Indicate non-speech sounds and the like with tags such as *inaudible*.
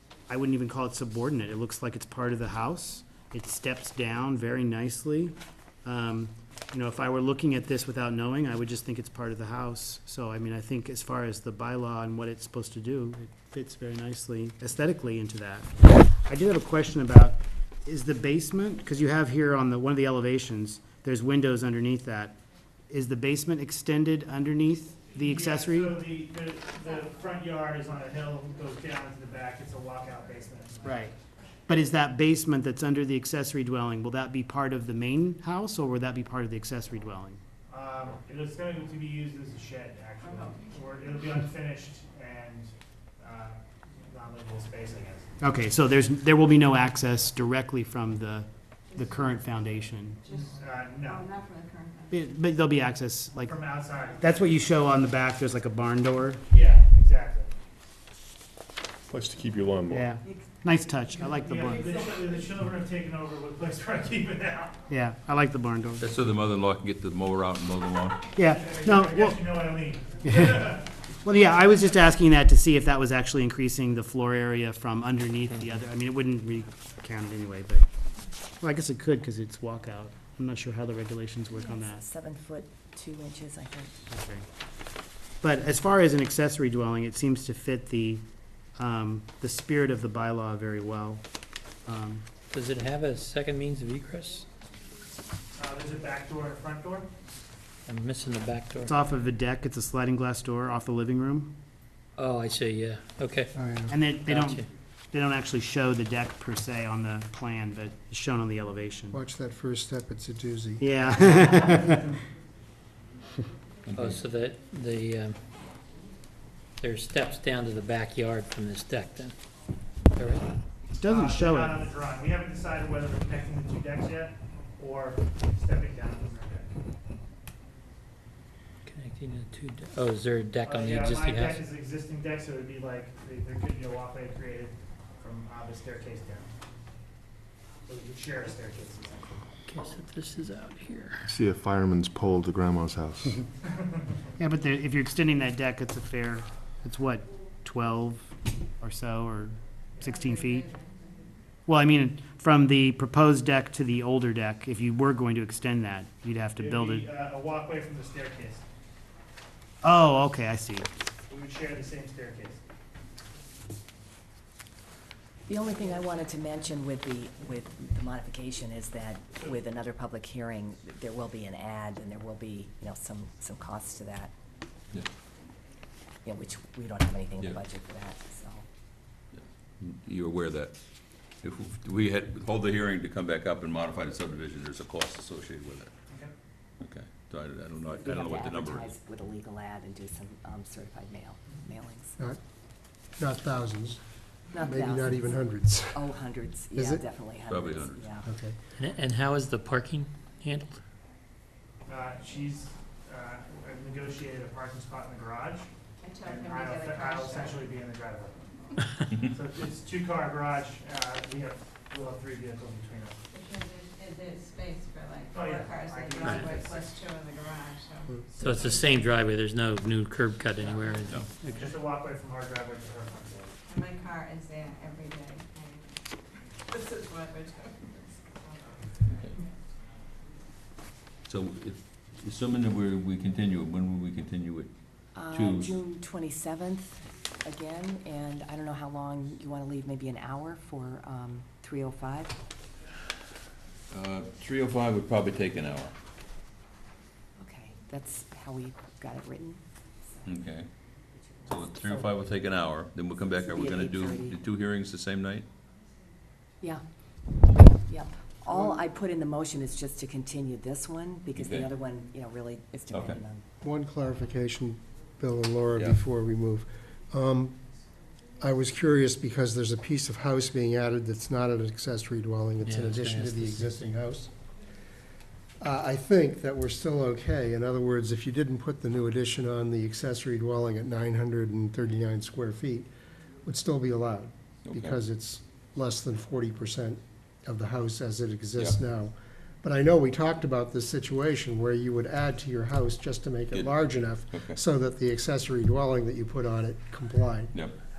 I wouldn't even call it subordinate. It looks like it's part of the house. It steps down very nicely. Um, You know, if I were looking at this without knowing, I would just think it's part of the house. So, I mean, I think as far as the bylaw and what it's supposed to do, it fits very nicely aesthetically into that. I did have a question about, is the basement, because you have here on the, one of the elevations, there's windows underneath that. Is the basement extended underneath the Yeah, accessory? So the, the, the front yard is on a hill, goes down into the back, it's a walkout basement. Right. But is that basement that's under the accessory dwelling, will that be part of the main house, or will that be part of the accessory dwelling? Um, it is going to be used as a shed, actually, or it'll be unfinished and, uh, non-livable space, I guess. Okay, so there's, there will be no access directly from the, the current foundation. Just, Uh, oh, no, not for the current. one. But but there'll be access, like, from outside, that's what you show on the back, there's like a barn door. yeah, exactly. Place to keep your lawnmower. Yeah, nice touch, I like the Yeah, barn, the, chi- the children have taken over with *laughs* place where I keep it now. yeah, I like the barn door. That's so the mother-in-law can get the mower out and mow the lawn. Yeah, no, I well, guess you know what I mean. well, yeah, I was just asking that to see if that was actually increasing the floor area from underneath the other, I mean, it wouldn't be counted anyway, but, well, I guess it could, because it's walkout. I'm not sure how the regulations work on that. Seven foot, two inches, I think. Okay. But as far as an accessory dwelling, it seems to fit the, um, the spirit of the bylaw very well. Um, Does it have a second means of egress? Uh, there's a back door and a front door. I'm missing the back door. It's off of a deck, it's a sliding glass door off the living room, Oh, I see, yeah, okay. uh, and they, they don't, Gotcha. they don't actually show the deck per se on the plan, but it's shown on the elevation. Watch that first step, it's a doozy. Yeah. *laughs* Oh, so that the, um, there's steps down to the backyard from this deck then? All right. Uh, Doesn't show they're Not it. on the drawing, we haven't decided whether we're connecting the two decks yet, or stepping down from the deck. Connecting the two, de- oh, is there a deck Uh, on the yeah, existing My house? deck is an existing deck, so it'd be like, th- there could be a walkway created from uh, the staircase down. So we could share a staircase. essentially. Okay, so this is out here. See a fireman's pole to grandma's house. *laughs* Yeah, but the, if you're extending that deck, it's a fair, it's what, twelve or so, or sixteen feet? Well, I mean, from the proposed deck to the older deck, if you were going to extend that, you'd have to build It'd it. be uh, a walkway from the staircase. Oh, okay, I see. We would share the same staircase. The only thing I wanted to mention with the, with the modification is that with another public hearing, there will be an ad and there will be, you know, some, some costs to that. Yeah. You know, which we don't have anything in the Yeah. budget for that, so. You're aware of that. If we had, hold the hearing to come back up and modify the subdivision, there's a cost associated with it. Okay. Okay, so I I don't know, I We don't have know to what the number is. advertise With a legal ad and do some um, certified mail, mailings. Not, not thousands, Not maybe not thousands. even hundreds. Oh, hundreds, Is yeah, it? definitely hundreds. Probably hundreds. Yeah. Okay. And- And how is the parking handled? Uh, She's uh, I've negotiated a parking spot in the garage, I told him and to I'll get a I'll crash essentially be in the driveway. So it's- it's two-car garage, uh, we have, we'll have three vehicles between us. Because there's, there's space for like Oh, yeah. four cars I in the can- driveway plus two in the garage, so. So it's the same driveway, there's no new curb cut anywhere? and- No. Just a walkway from our driveway to her front door. And my car is there every day, and this is what we're doing. So if- assuming that we, we continue it, when will we continue it? Uh, To- June twenty-seventh again, and I don't know how long you wanna leave, maybe an hour for, um, three oh five? Three oh five would probably take an hour. Okay, that's how we got it written. Okay, Hmm. so three oh five will take an hour, then we'll come back, are we Yeah, gonna do 8:30. the two hearings the same night? Yeah, yeah. All I put in the motion is just to continue this one, because the Okay. other one, you know, really is Okay. dependent on. One clarification, Bill and Laura, Yeah. before we move. Um, I was curious because there's a piece of house being added that's not an accessory dwelling, it's Yeah, in I was gonna addition to ask the this. existing house. Uh, I think that we're still okay. In other words, if you didn't put the new addition on the accessory dwelling at nine hundred and thirty-nine square feet, would still be allowed. Okay. because it's less than forty percent of the house as it exists now. But I know we talked about this situation where you would add to your house just to make Yeah. it large enough Okay. so that the accessory dwelling that you put on it complied. Yep.